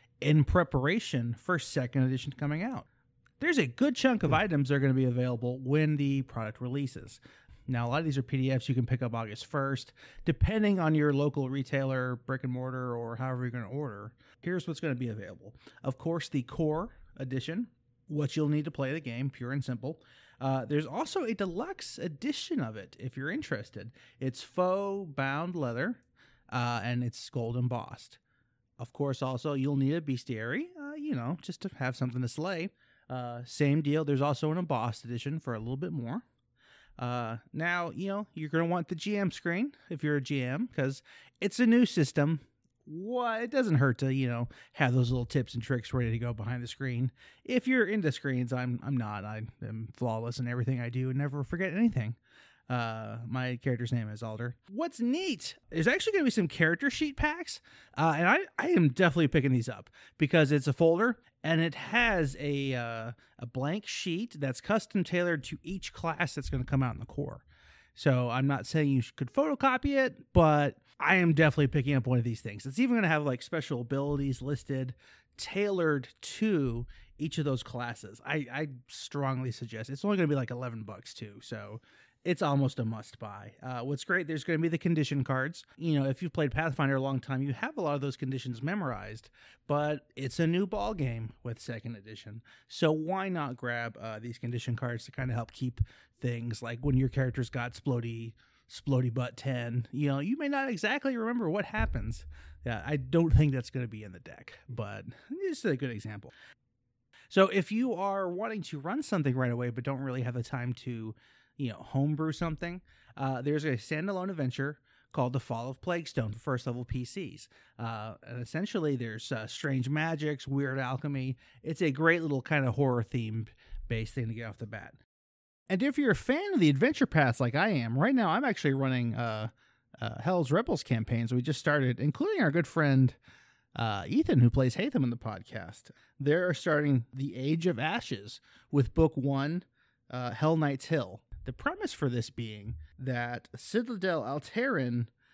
in preparation for second edition coming out. There's a good chunk of items that are going to be available when the product releases. Now, a lot of these are PDFs you can pick up August 1st, depending on your local retailer, brick and mortar, or however you're going to order. Here's what's going to be available. Of course, the core edition, what you'll need to play the game, pure and simple. Uh, there's also a deluxe edition of it if you're interested. It's faux bound leather uh, and it's gold embossed. Of course, also, you'll need a bestiary, uh, you know, just to have something to slay. Uh, same deal. There's also an embossed edition for a little bit more. Uh, now, you know, you're going to want the GM screen if you're a GM because it's a new system. What it doesn't hurt to, you know, have those little tips and tricks ready to go behind the screen. If you're into screens, I'm I'm not. I am flawless in everything I do and never forget anything. Uh, my character's name is Alder. What's neat is actually going to be some character sheet packs, uh, and I, I am definitely picking these up because it's a folder and it has a uh, a blank sheet that's custom tailored to each class that's going to come out in the core. So I'm not saying you sh- could photocopy it, but I am definitely picking up one of these things. It's even going to have like special abilities listed, tailored to each of those classes. I, I strongly suggest it's only going to be like 11 bucks too. So it's almost a must buy. Uh, what's great, there's going to be the condition cards. You know, if you've played Pathfinder a long time, you have a lot of those conditions memorized, but it's a new ball game with second edition. So why not grab uh, these condition cards to kind of help keep things like when your character's got splody, splody butt 10, you know, you may not exactly remember what happens. Yeah, I don't think that's going to be in the deck, but this is a good example. So if you are wanting to run something right away, but don't really have the time to, you know, homebrew something, uh, there's a standalone adventure called The Fall of Plaguestone for first level PCs. Uh, and essentially, there's uh, strange magics, weird alchemy. It's a great little kind of horror themed based thing to get off the bat. And if you're a fan of the adventure paths like I am, right now I'm actually running uh, uh, Hell's Rebels campaigns we just started, including our good friend uh, Ethan, who plays Hatham in the podcast. They're starting The Age of Ashes with book one, uh, Hell Knight's Hill. The premise for this being that Citadel Alteran uh,